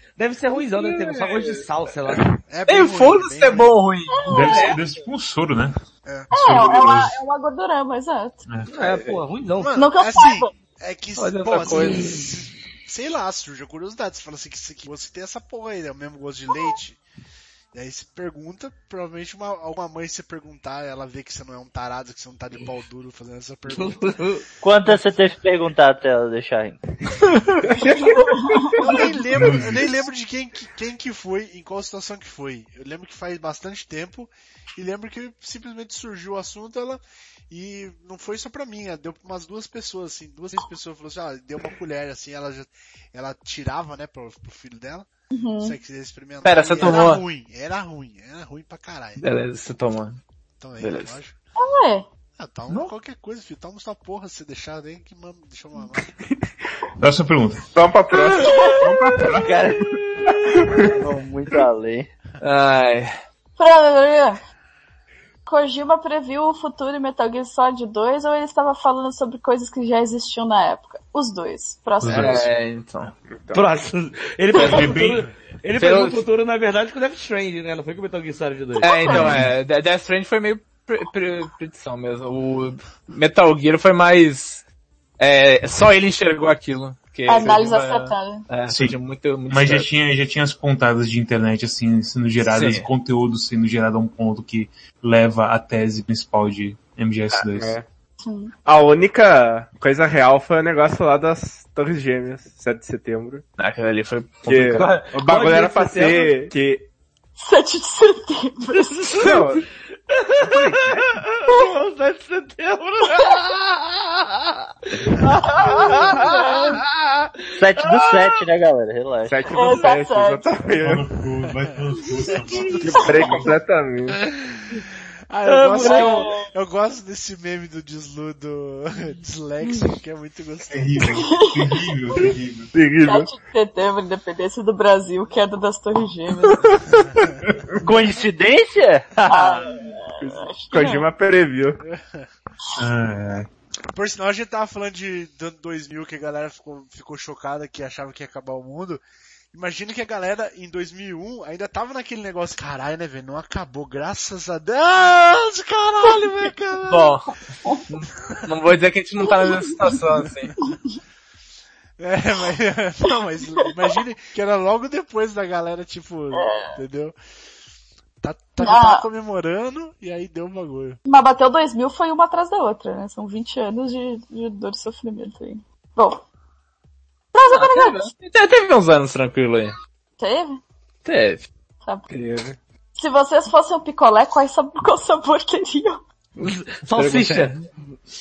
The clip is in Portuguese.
Deve ser ruimzão, deve ter só gosto de sal, sei lá. É bem Ei, ruim, foda-se bem se é ruim. bom ou ruim. Deve ser, deve ser tipo um soro, né? É, é uma, é uma gordurama, exato. É, pô, ruimzão. Mano, Não que eu assim, saiba. É que, Olha pô, outra assim, coisa. s- sei lá, surge a curiosidade. Você fala assim, que, que você tem essa porra aí, né? O mesmo gosto de leite. Daí se pergunta, provavelmente uma, alguma mãe se perguntar, ela vê que você não é um tarado, que você não tá de pau duro fazendo essa pergunta. Quantas você teve que perguntar até ela deixar hein? Eu nem lembro, eu nem lembro de quem, que- quem que foi, em qual situação que foi. Eu lembro que faz bastante tempo, e lembro que simplesmente surgiu o assunto, ela, e não foi só pra mim, ela deu pra umas duas pessoas, assim, duas, três pessoas, falou assim, ah, deu uma colher, assim, ela já, ela tirava, né, pro, pro filho dela, se ela quiser experimentar. Pera, e você era tomou? ruim, era ruim, era ruim pra caralho. Beleza, você tomou. Então, é, Beleza. lógico. Ué, Ah, toma qualquer coisa, filho, toma sua porra, se deixar, nem que mama, deixa eu mamar. Próxima pergunta. Vamos pra próxima. Cara, vão muito além. Ai. Pra- Kojima previu o futuro em Metal Gear Solid 2 ou ele estava falando sobre coisas que já existiam na época? Os dois. Próximo. Os dois. É, então. Próximo. Ele pegou Foi o futuro, bem- ele Foi pegou o o- futuro, na verdade, com o Death Stranding, né? Não foi com o Metal Gear Solid 2. É, então, é. The- Death Stranding foi meio pre- pre- predição mesmo. O Metal Gear foi mais... É, só ele enxergou aquilo. Porque É, Análise foi de uma- acertada. É, Sim. foi de muito, muito Mas já certo. tinha, já tinha as pontadas de internet assim sendo geradas, Sim. conteúdo sendo gerado a um ponto que leva à tese principal de MGS2. É. Sim. A única coisa real foi o negócio lá das Torres Gêmeas, 7 de setembro. Ah, Aquilo ali foi... Que Complicado. o bagulho era pra 7 de ser... Que... 7 de setembro. Não, é né? Sete do Ah, sete, né, galera? Relaxa. 7 É, do tá 7, certo. exatamente. Vai pelo cu, essa porra. Quebrei completamente. Ah, eu gosto, que eu, eu gosto desse meme do deslu do disléxico, que é muito gostoso. terrível, terrível, terrível. Terrível. 7 de setembro, independência do Brasil, queda das Torres Gêmeas. Coincidência? Ah, acho que não. Kojima previu. Ah, é. Por sinal, a gente tava falando de dando 2000, que a galera ficou, ficou chocada que achava que ia acabar o mundo. Imagina que a galera em 2001 ainda tava naquele negócio, caralho, né, velho? Não acabou, graças a Deus, caralho, velho, caralho. Bom, não vou dizer que a gente não tá nessa situação, assim. É, mas, não, mas imagine que era logo depois da galera, tipo, entendeu? Tá, tá, Ah. tava comemorando e aí deu um bagulho. Mas bateu 2000 foi uma atrás da outra, né? São 20 anos de, de dor e sofrimento aí. Bom, Te- Ah, Teve uns anos tranquilo aí. teve? Teve. Tá. Teve. Se vocês fossem um picolé, qual, sab qual sabor teriam? Salsicha.